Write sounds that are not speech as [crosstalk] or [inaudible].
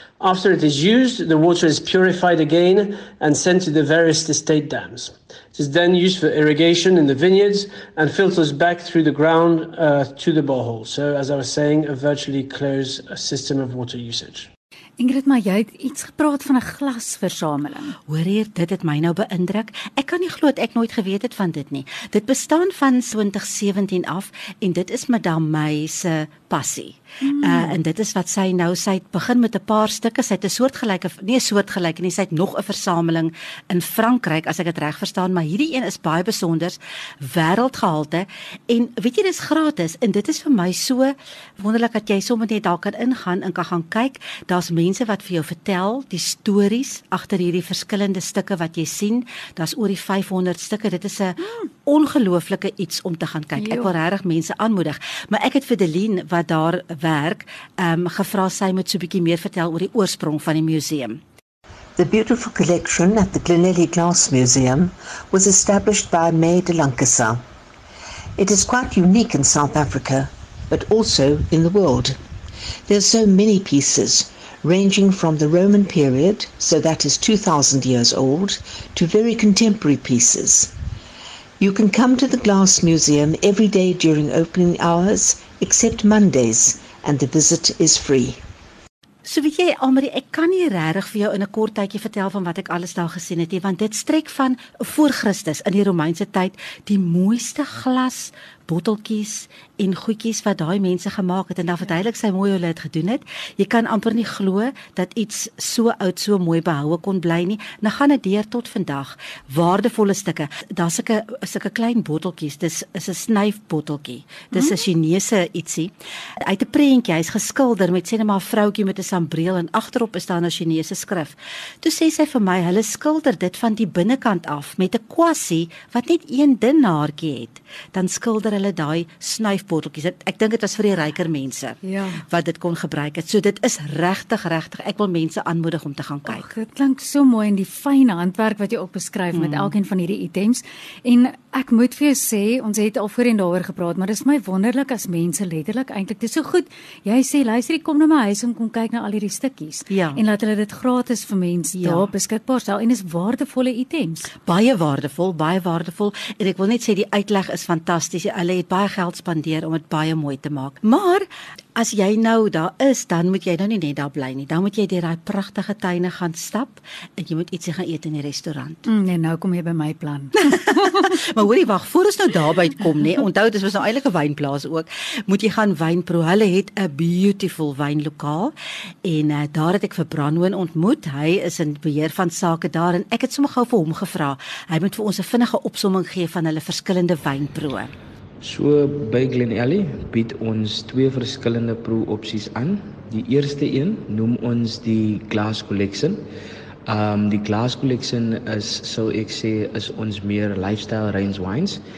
After it is used, the water is purified again and sent to the various estate dams. It is then used for irrigation in the vineyards and filters back through the ground uh, to the borehole. So, as I was saying, a virtually closed uh, system of water usage. Ingrid, maar jy het iets gepraat van 'n glasversameling. Hoor hier, dit het my nou beïndruk. Ek kan nie glo ek nooit geweet het van dit nie. Dit bestaan van 2017 af en dit is Madame May se passie. Mm. Uh en dit is wat sy nou sy het begin met 'n paar stukke. Sy het 'n soortgelyke nie 'n soortgelyke nie, sy het nog 'n versameling in Frankryk as ek dit reg verstaan, maar hierdie een is baie besonder, wêreldgehalte en weet jy dis gratis en dit is vir my so wonderlik dat jy sommer net daar kan ingaan en kan gaan kyk. Daar's mense wat vir jou vertel die stories agter hierdie verskillende stukke wat jy sien. Daar's oor die 500 stukke. Dit is 'n ongelooflike iets om te gaan kyk. Ek Jo. wil regtig mense aanmoedig. Maar ek het vir Delien wat daar werk, ehm um, gevra sy moet so 'n bietjie meer vertel oor die oorsprong van die museum. The beautiful collection at the Glenelly Glass Museum was established by May de Lankasa. It is quite unique in South Africa, but also in the world. There are so many pieces, ranging from the Roman period, so that is 2,000 years old, to very contemporary pieces. You can come to the Glass Museum every day during opening hours, except Mondays, and the visit is free. So weet jy Almarie, ek kan nie regtig vir jou in 'n kort tydjie vertel van wat ek alles daar gesien het nie, want dit strek van voor Christus in die Romeinse tyd, die mooiste glas botteltjies en goedjies wat daai mense gemaak het en dan verduidelik sy mooi hoe hulle dit gedoen het. Jy kan amper nie glo dat iets so oud so mooi behoue kon bly nie. Nou gaan dit deur tot vandag. Waardevolle stukke. Daar's sulke sulke klein botteltjies. Dis is 'n snyfbotteltjie. Dis 'n Chinese ietsie. Uit 'n prentjie. Hy's geskilder met sê net maar 'n vroutjie met 'n sambreel en agterop is daar 'n Chinese skrif. Toe sê sy vir my, hulle skilder dit van die binnekant af met 'n kwassie wat net een dun haartjie het. Dan skilder hulle daai snyfbotteltjies. Ek dink dit was vir die ryker mense Ja. wat dit kon gebruik het. So dit is regtig regtig. Ek wil mense aanmoedig om te gaan kyk. Ag, dit klink so mooi in die fyn handwerk wat jy ook beskryf met elkeen van hierdie items. En ek moet vir jou sê, ons het al voorheen daaroor gepraat, maar dit is my wonderlik as mense letterlik eintlik dis so goed. Jy sê luister, kom na my huis om kom kyk na al hierdie stukkies Ja. en laat hulle dit gratis vir mense Ja. daar beskikbaar stel en is waardevolle items. baie waardevol, baie waardevol en ek wil net sê die uitleg is fantasties. Hulle het baie geld spandeer om dit baie mooi te maak. Maar as jy nou daar is, dan moet jy nou nie net daar bly nie. Dan moet jy deur daai pragtige tuine gaan stap en jy moet ietsie gaan eet in die restaurant. Mm, nee, nou kom jy by my plan. [laughs] maar hoorie wag, voor ons nou daarby kom nê, onthou dit was nou eintlik 'n wynplaas ook. Moet jy gaan wyn proe. Hulle het 'n beautiful wynlokaal en uh, daar het ek vir Branwen ontmoet. Hy is in beheer van sake daar en ek het sommer gou vir hom gevra. Hy moet vir ons 'n vinnige opsomming gee van hulle verskillende wynproe. So by Glen Alley bied ons twee verskillende proe-opsies aan. Die eerste een noem ons die Glass Collection. Um die Glass Collection is sou ek sê is ons meer lifestyle range wines.